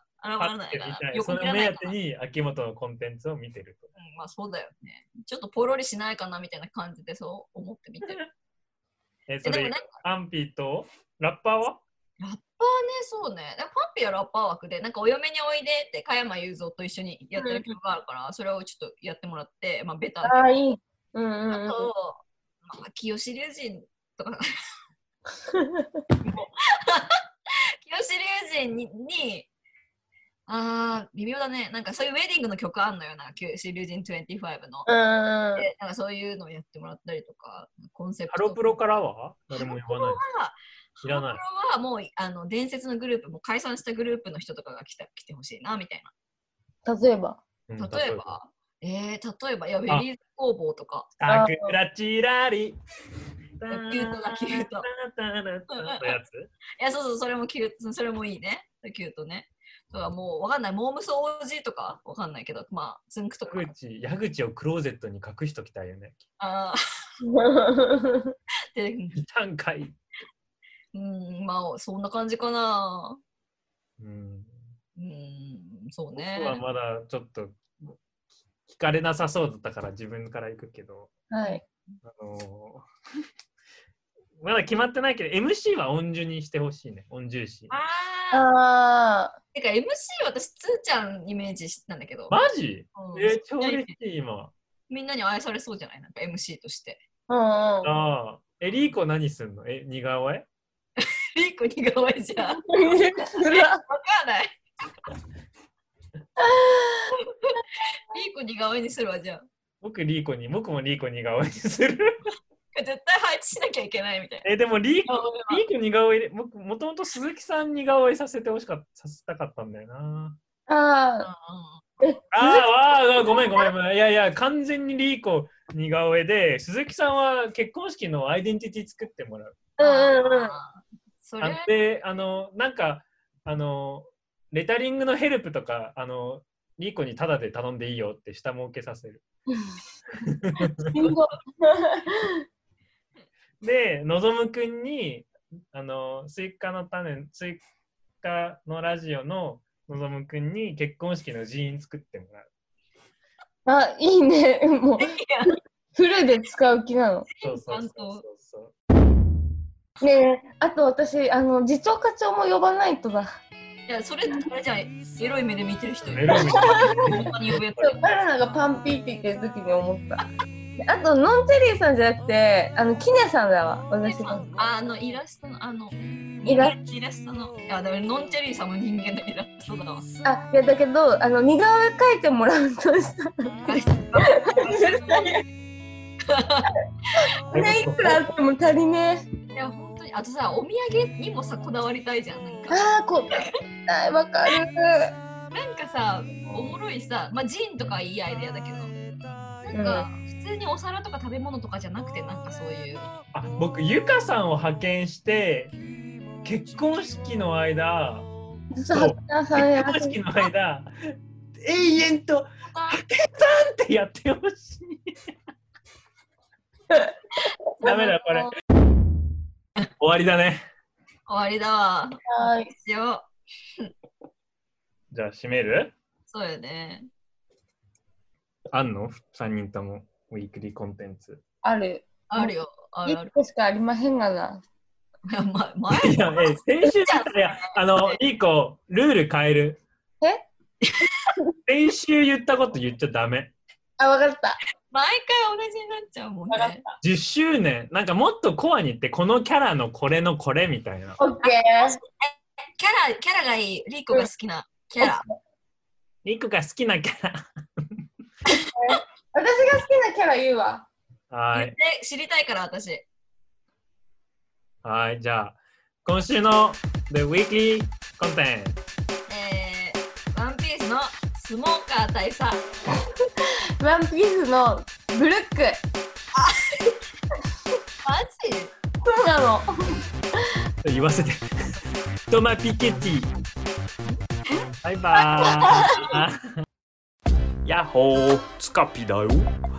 現パれンっなてい見からたい。横そ切れらを目ないか当てら、に秋元のコンテンツを見てると。うん、まあそうだよねちょっとポロリしないかなみたいな感じでそう思ってみてるえ、えそでもれなんか、パンピーとラッパーはラッパーねそうねでもパンピーはラッパー枠でなんかお嫁においでって加山雄三と一緒にやってる曲があるからそれをちょっとやってもらってまあベタでああ、いい。うんうんあうん。と、まあ、清志隆人と かもう清志隆人ににあー微妙だねなんかそういうウェディングの曲あんのよな清志隆人25の、うんうんでなんかそういうのをやってもらったりとかコンセプハトロプロからは誰も呼ばない。いらなハいロプロはもうあの伝説のグループもう解散したグループの人とかが来た来てほしいなみたい例えば。うんな例え。ば、えー、例えばいやベリーズ工房とか桜ちらり。キュートだキュートのやついや、そうそう、それもキュート、それもいいね。キュートね。とか、もう、わかんない。モームス OG とかわかんないけど、まあ、つんくとか。矢口矢口をクローゼットに隠しときたいよね。ああ、で、いたんかい。うん、まあ、そんな感じかな。うん。うん、そうね僕。はまだちょっと聞かれなさそうだったから自分から行くけど、はい。あのー まだ決まってないけど、MC は音順にしてほしいね。音重視。ああ、ああ、てか MC 私、つーちゃんイメージしたんだけど、マジうんえー、超嬉しい今。みんなに愛されそうじゃないなんか MC として。うんうん。ああ。え、リーコ何すんのえ、似顔絵リーコ似顔絵じゃん。わつらかん ない。リーコ似顔絵にするわ、じゃあ。僕リーコに、僕もリーコ似顔絵にする。 絶対配置しなきゃいけないみたいな。え、でもリー似、コ顔絵はリーコ似顔絵で、僕、もともと鈴木さん似顔絵させてほしかった、させたかったんだよな。あうあーあー、ごめんごめんごめん。いやいや、完全にリーコ似顔絵で、鈴木さんは結婚式のアイデンティティ作ってもらう。あ、うんんうんううんん。それあで、あの、なんか、あの、レタリングのヘルプとか、あの、リーコにタダで頼んでいいよって下儲けさせる。信号で、のぞむくんに、あの、スイカの種、スイカのラジオののぞむくんに結婚式の寺院作ってもらう。あ、いいね。もう、やフルで使う気なの。そうそちゃうそうんとそうそう。ねえ、あと私、あの、次長課長も呼ばないとだ。いやそれあれじゃんエロい目で見てる人いエるロい目でほんまに呼ぶやつそうバナナがパンピーって言ってる時に思った。であと、ノンチェリーさんじゃなくて、あの、キネさんだわ。私が。あのイラストのあのイライラストのあでもノンチェリーさんも人間のイラストだわあ、いや、だけど、あの、似顔絵描いてもらうとしたら。絶対ね、いくらあっても足りねえ。いや本当にあとさお土産にもさこだわりたいじゃんなんかああ、こう、あーわかる。なんかさおもろいさまあジンとかいいアイデアだけどなんか普通にお皿とか食べ物とかじゃなくてなんかそういうあ僕ゆかさんを派遣して結婚式の間実は、花さんや結。婚式の間永遠と「ケンさん!」ってやってほしい ダメだこれ終わりだね終わりだわはい。一応じゃあ締めるそうよねあんの3人ともウィークリーコンテンツある。あるよあるあ一る個しかありまへんがな。いやま前いやえ先週言ったらいやあのいい子ルール変えるえ先週言ったこと言っちゃダメあ、わかった。毎回同じになっちゃうもんわかっね10周年なんかもっとコアにいってこのキャラのこれのこれみたいなた。オッケー。キャラキャラがいいリーコが好きなキャラリクが好きなキャラ私が好きなキャラ言うわ。は言っいて知りたいから私はいじゃあ今週の The Weekly Content えー、ワンピースのスモーカー大佐ワンピースのブルック。マジそうなの。と言わせて トマピケティバイバ ーイやっほーつかぴだよ